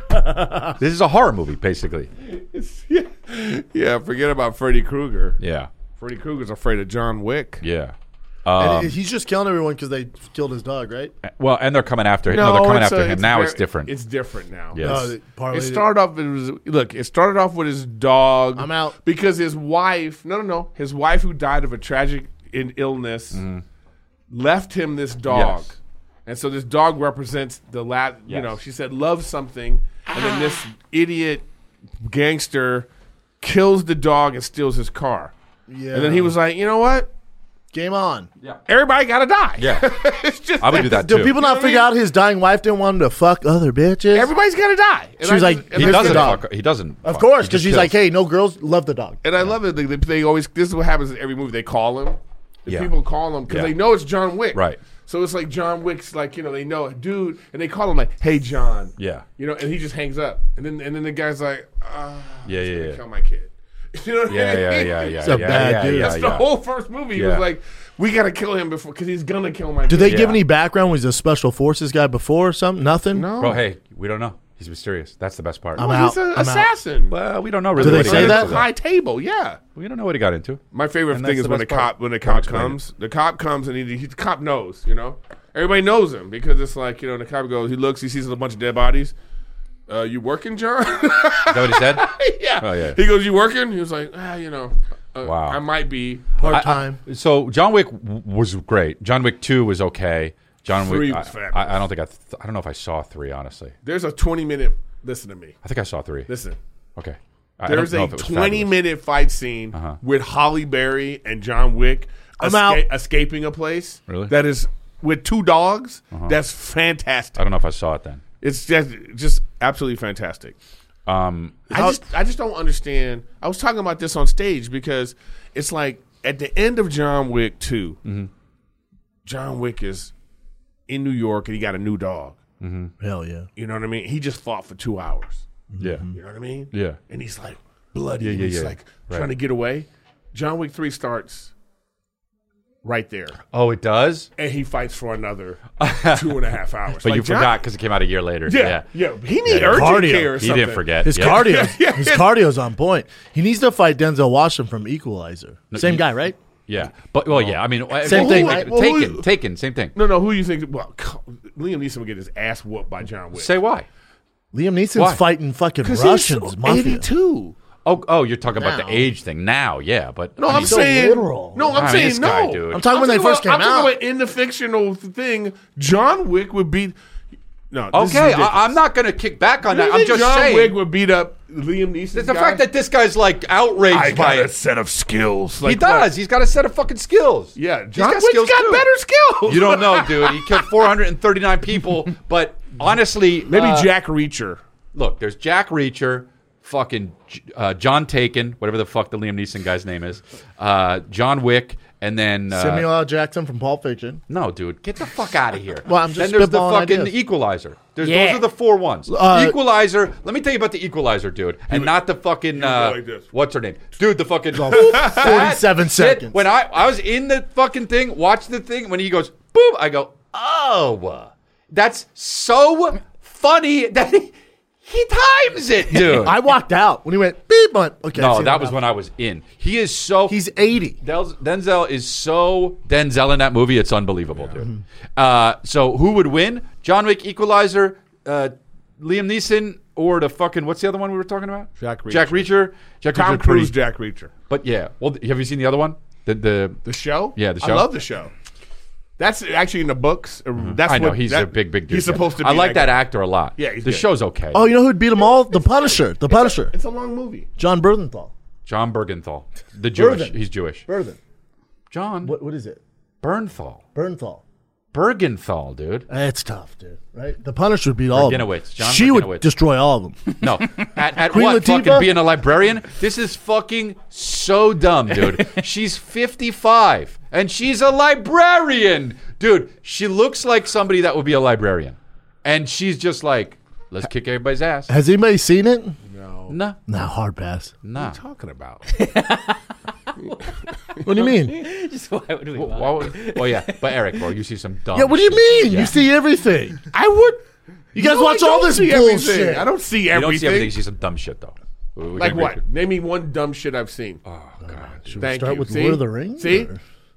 this is a horror movie, basically. Yeah. yeah, forget about Freddy Krueger. Yeah. Freddy Krueger's afraid of John Wick. Yeah. And he's just killing everyone because they killed his dog, right? Well, and they're coming after him. No, they're coming it's after a- him. now very- it's different. It's different now. yes. No, they parlayed It started off. It was look. It started off with his dog. I'm out. because his wife. No, no, no. His wife, who died of a tragic in illness, left him this dog, Mm-hmm. Yes. and so this dog represents the lat. You Yes. know, she said love something, and then this idiot gangster kills the dog and steals his car. Yeah. And then he was like, you know what? Game on. Everybody gotta die. Yeah. it's just I would do that Do too. people not figure out his dying wife didn't want him to fuck other bitches? Everybody's gotta die. And She was I like, just- and he I doesn't. just- dog. Fuck, he doesn't. of fuck. course, He because just she's like, kills. hey, no girls love the dog. And I love it. They, they- they always. This is what happens in every movie. They call him. The Yeah. people call him because Yeah. they know it's John Wick. Right. So it's like John Wick's like you know they know it, dude, and they call him like, hey John. Yeah. You know, and he just hangs up, and then and then the guy's like, ah, Yeah, he's yeah, gonna yeah. kill my kid. You know what I Yeah, mean? yeah, yeah, yeah. a yeah, bad yeah, dude. Yeah, That's the yeah. whole first movie. He Yeah. was like, we gotta kill him before because he's gonna kill my. kid. Did they give Yeah. any background? Was he a special forces guy before or something? Nothing. No. Bro, hey, we don't know. He's mysterious. That's the best part. I'm Well, he's out. an I'm out. assassin. Well, we don't know really. they what he got say that? into. high table. Yeah. We don't know what he got into. My favorite And thing that's is the when a best part. cop when a Can't cop explain it. comes, the cop comes and he, he the cop knows, you know. Everybody knows him because it's like you know the cop goes, he looks, he sees a bunch of dead bodies. uh, "You working, John?" Is that what he said? yeah. Oh, yeah. He goes, "You working?" He was like, "Ah, you know, uh, Wow. I might be I- I- so John Wick w- was great. John Wick Two was okay. John Three Wick. was I- fabulous. I, I don't think I. Th- I don't know if I saw three. Honestly, There's a 20 minute. Listen to me. I think I saw three. Listen. Okay. I- I don't There's know a if it was 20 fabulous. minute fight scene Uh-huh. with Holly Berry and John Wick I'm out. escaping a place. Really? That is with two dogs. Uh-huh. That's fantastic. I don't know if I saw it then. It's just just absolutely fantastic. Um, I just I just don't understand. I was talking about this on stage because it's like at the end of John Wick 2 Mm-hmm. John Wick is in New York and he got a new dog. Hell yeah. You know what I mean? He just fought for two hours. yeah, You know what I mean? yeah. And he's like bloody. Yeah, and yeah, he's yeah. like Right. trying to get away. John Wick 3 starts right there. Oh, it does. And he fights for another two and a half hours. But you Like, John- forgot because it came out a year later. Yeah, yeah. He need Yeah. urgent Cardio. care or He something. didn't forget. His Yeah. cardio, his cardio's on point. He needs to fight Denzel Washington from Equalizer. Same guy, right? Yeah, but well, yeah. I mean, uh, Same well, thing. Like, Well, who- taken, taken, same thing. No, no. Who you think? Well, c- Liam Neeson will get his ass whooped by John Wick. Say why? Liam Neeson's Why? fighting fucking he's Russians, mafia. eighty-two. Oh, oh, you're talking about Now. the age thing now. Yeah, but No, I I'm mean, saying literal. No, I'm I mean, saying this no. guy, dude. I'm talking when they talking first about- came I'm out. talking about in the fictional thing, John Wick would beat. No, this is okay, ridiculous. I, I'm not going to kick back on You that. I'm think just John saying Wick would beat up Liam Neeson. the fact that this guy's like outraged I by got a it. set of skills. he Like, does. what? He's got a set of fucking skills. Yeah, He's John Wick's got too. better skills. You don't know, dude. He killed 439 people, but honestly, Maybe uh, Jack Reacher. look, there's Jack Reacher, fucking J- uh, John Taken, whatever the fuck the Liam Neeson guy's name is, uh, John Wick, and then uh, Samuel L. Jackson from Pulp Fiction. No, dude, get the fuck out of here. Well, I'm then just there's the spitballing fucking ideas. Equalizer. There's, Yeah. Those are the four ones. Uh, equalizer. Let me tell you about the Equalizer, dude, and not the fucking uh, like this. what's her name, dude. The fucking Forty-seven That shit, seconds. When I I was in the fucking thing, watch the thing. When he goes boom, I go oh, uh, that's so funny that he, he times it, dude. I walked out when he went beep. But okay, I've no, seen that him was now. when I was in. He is so He's eighty. Del- Denzel is so Denzel in that movie. It's unbelievable, dude. Uh, so who would win? John Wick, Equalizer, uh, Liam Neeson, or the fucking what's the other one we were talking about? Jack Reacher. Jack Reacher. Jack Tom Reacher. Pretty, Cruise, Jack Reacher. But yeah. Well, th- have you seen the other one? The the. The show? Yeah, the show. I Mm-hmm. love the show. That's actually in the books. Uh, That's I know what- he's that- a big big dude. He's yeah. supposed to. be I like that guy. actor a lot. Yeah, he's the good. show's okay. Oh, you know who'd beat them all? The Punisher. The Punisher. It's a long movie. John Bernthal. John Bergenthal, the Jewish. Bergen. He's Jewish. Bernthal. John What? What is it? Bernthal. Bernthal. Bergenthal, dude. It's tough, dude. Right? The Punisher would beat all of them. Bergenowitz. John she Bergenowitz. would destroy all of them. No, at, at Queen what Latifah? fucking being a librarian? This is fucking so dumb, dude. she's 55 and she's a librarian, dude. She looks like somebody that would be a librarian, and she's just like, let's kick everybody's ass. Has anybody seen it? No, Nah, hard pass. no. Talking about. What do you mean? Just why would we? lie? Well, would- well, oh, yeah, but Eric, bro, you see some dumb. yeah, what do you shit. mean? Yeah. You see everything. I would. You guys No, I watch don't all this see bullshit. everything. I don't see You everything. don't see everything. You see some dumb shit though. We- we can Like agree what? to- Name me one dumb shit I've seen. Oh God. Should Uh, we start with Lord of the Rings, See? or-